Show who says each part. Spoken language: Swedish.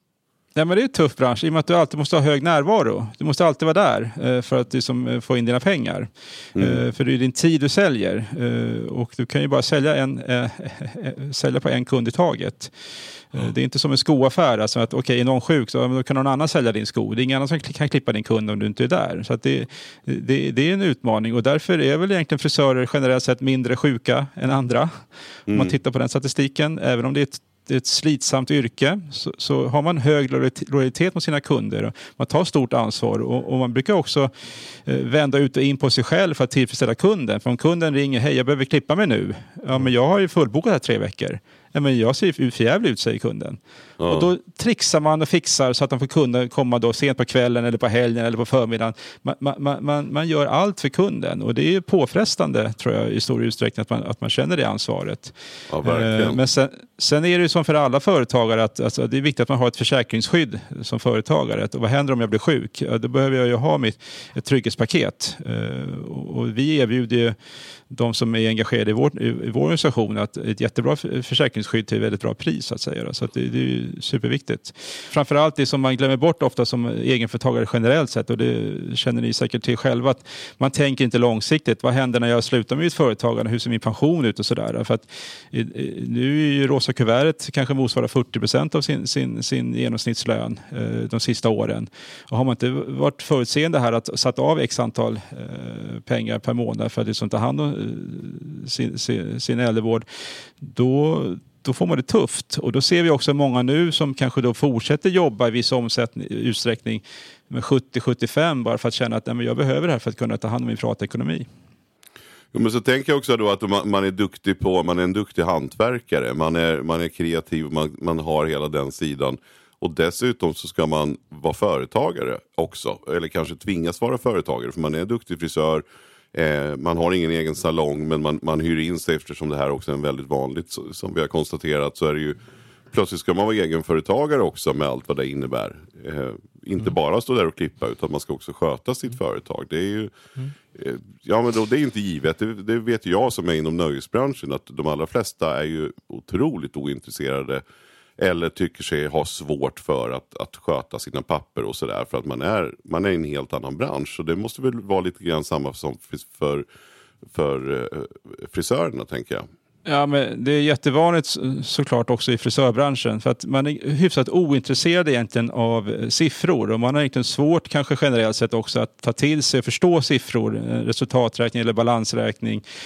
Speaker 1: Ja, men det är en tuff bransch i och med att du alltid måste ha hög närvaro. Du måste alltid vara där eh, för att liksom, eh, få in dina pengar. Eh, För det är din tid du säljer och du kan ju bara sälja, en, sälja på en kund i taget. Det är inte som en skoaffär, alltså att okej, är någon sjuk så då kan någon annan sälja din sko. Det är ingen annan som kan klippa din kund om du inte är där. Så det, det, det är en utmaning och därför är väl egentligen frisörer generellt sett mindre sjuka än andra. Om man tittar på den statistiken, även om det är ett är ett slitsamt yrke så, så har man hög lojalitet- mot sina kunder. och Man tar stort ansvar och, och man brukar också eh, vända ut och in på sig själv för att tillfredsställa kunden. För om kunden ringer, hej jag behöver klippa mig nu. Ja men jag har ju fullbokat här tre veckor. Nej, men jag ser för jävligt ut, säger kunden. Och då trixar man och fixar så att de får kunna komma då sent på kvällen eller på helgen eller på förmiddagen. Man, man, man, man gör allt för kunden och det är påfrestande tror jag i stor utsträckning att man, att man känner det ansvaret.
Speaker 2: Ja.
Speaker 1: Eh, Men sen, sen är det ju som för alla företagare att alltså, det är viktigt att man har ett försäkringsskydd som företagare. Att, vad händer om jag blir sjuk? Ja, då behöver jag ju ha mitt, ett trygghetspaket. Eh, och, och vi erbjuder ju de som är engagerade i vår, i, vår organisation att ett jättebra försäkringsskydd till väldigt bra pris. Så, att säga. så att det, det är superviktigt. Framförallt det som man glömmer bort ofta som egenföretagare generellt sett och det känner ni säkert till själva att man tänker inte långsiktigt. Vad händer när jag slutar med mitt företagande? Hur ser min pension ut och sådär? För att nu är ju rosa kuvertet kanske motsvarar 40 procent av sin, sin, sin genomsnittslön eh, de sista åren. Och har man inte varit förutseende här att satt av x antal eh, pengar per månad för att liksom ta hand om sin, sin, sin äldrevård, då då får man det tufft. Och då ser vi också många nu som kanske då fortsätter jobba i viss utsträckning med 70-75 bara för att känna att nej, men jag behöver det här för att kunna ta hand om min privatekonomi.
Speaker 2: Jo, men så tänker jag också då att man, man är duktig på, man är en duktig hantverkare, man är, man är kreativ, man, man har hela den sidan. Och dessutom så ska man vara företagare också, eller kanske tvingas vara företagare för man är en duktig frisör, eh, man har ingen egen salong men man, man hyr in sig eftersom det här också är en väldigt vanligt, så- som vi har konstaterat så är det ju Plötsligt ska man vara egenföretagare också med allt vad det innebär. Eh, inte bara stå där och klippa utan man ska också sköta sitt företag. Det är ju eh, ja, men då, det är inte givet. Det, det vet jag som är inom nöjesbranschen att de allra flesta är ju otroligt ointresserade eller tycker sig ha svårt för att, att sköta sina papper och sådär för att man är, man är i en helt annan bransch. Och det måste väl vara lite grann samma som för, för, för frisörerna tänker jag.
Speaker 1: Ja, men det är jättevanligt såklart också i frisörbranschen för att man är hyfsat ointresserad egentligen av eh, siffror och man har egentligen svårt kanske generellt sett också att ta till sig och förstå siffror, eh, resultaträkning eller balansräkning.